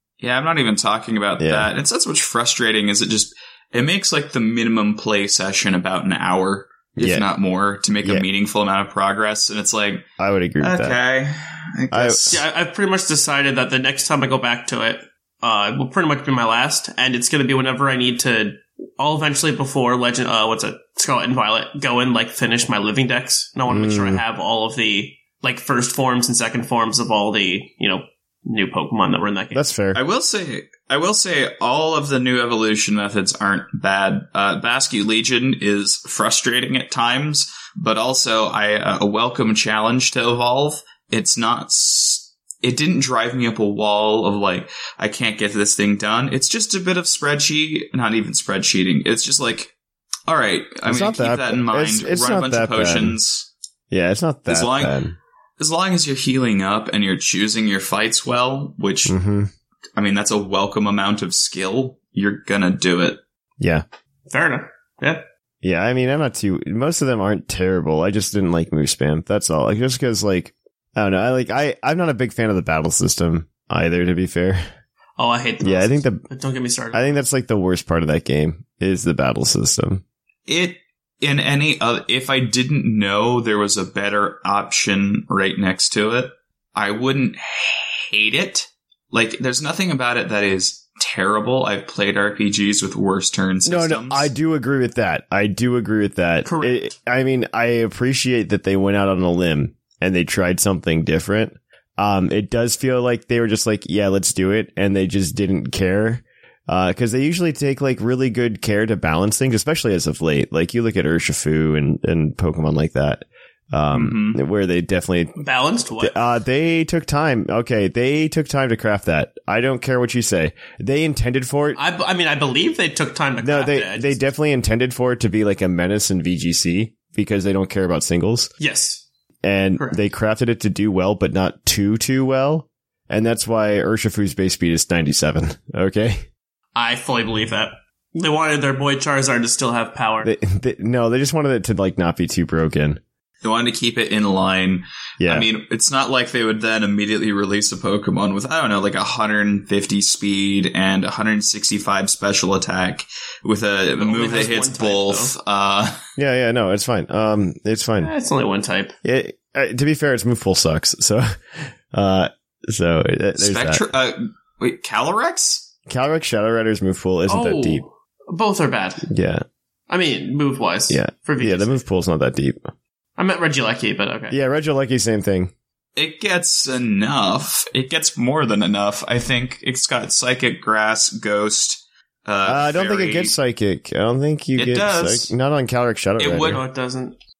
Yeah, I'm not even talking about Yeah. that. It's not so much frustrating as it just it makes like the minimum play session about an hour, if Yeah. not more, to make Yeah. a meaningful amount of progress. And it's like, I would agree with that. okay, I I- guess. Yeah, I- I've pretty much decided that the next time I go back to it, uh, it will pretty much be my last, and it's going to be whenever I need to. I'll eventually before Legend, uh, what's it, Scarlet and Violet, go and like finish my living decks, and I want to make sure I Mm. have all of the like first forms and second forms of all the you know new Pokemon that were in that game. That's fair. I will say, I will say, all of the new evolution methods aren't bad. Uh, Bascu Legion is frustrating at times, but also I uh, a welcome challenge to evolve. It's not. s- It didn't drive me up a wall of like I can't get this thing done. It's just a bit of spreadsheet, not even spreadsheeting. It's just like, all right, I'm It's gonna not keep that- that, in mind. it's- it's run a not bunch of that bad. potions. yeah, it's not that As long- bad. As long as you're healing up and you're choosing your fights well, which hmm I mean, that's a welcome amount of skill. You're gonna do it. Yeah. Fair enough. Yeah, I mean, I'm not too. Most of them aren't terrible. I just didn't like move spam. That's all. Like, just because, like, I don't know. I like. I I'm not a big fan of the battle system either. To be fair, Oh, I hate. The yeah, I think the Don't get me started. I think that's like the worst part of that game is the battle system. It in any other. If I didn't know there was a better option right next to it, I wouldn't hate it. Like, there's nothing about it that is terrible. I've played RPGs with worse turn systems. No, no, I do agree with that. I do agree with that. Correct. It- I mean, I appreciate that they went out on a limb and they tried something different. Um, it does feel like they were just like, yeah, let's do it, and they just didn't care. Because they usually take like really good care to balance things, especially as of late. Like you look at Urshifu and and Pokemon like that, um, where they definitely balanced. What? uh, they took time. Okay, they took time to craft that. I don't care what you say. They intended for it. I, I mean, I believe they took time to. No, craft they it. I they just- definitely intended for it to be like a menace in VGC because they don't care about singles, Yes. and Correct. they crafted it to do well, but not too too well, and that's why Urshifu's base speed is ninety seven. Okay, I fully believe that. They wanted their boy Charizard to still have power. they, they, no, they just wanted it to like not be too broken. They wanted to keep it in line. Yeah, I mean, it's not like they would then immediately release a Pokemon with, I don't know, like 150 speed and 165 special attack with a, a only move that has hits one type, both. Uh, yeah, yeah. No, it's fine. Um, it's fine. Eh, it's only one type. It, uh, to be fair, its move pool sucks. So, uh, so uh, there's Spectra. Uh, wait, Calyrex? that. Calyrex Shadow Rider's move pool isn't Oh. that deep. Oh, Both are bad. Yeah, I mean, move wise. Yeah. For yeah. VGC. The move pool's not that deep. I meant Regieleki, but okay. Yeah, Regieleki, same thing. It gets enough. It gets more than enough. I think it's got Psychic, Grass, Ghost. Uh, Uh, I don't think Fairy. it gets psychic. I don't think you It get does. psych- not on Calric Shadow. It Rider. would- No, it doesn't.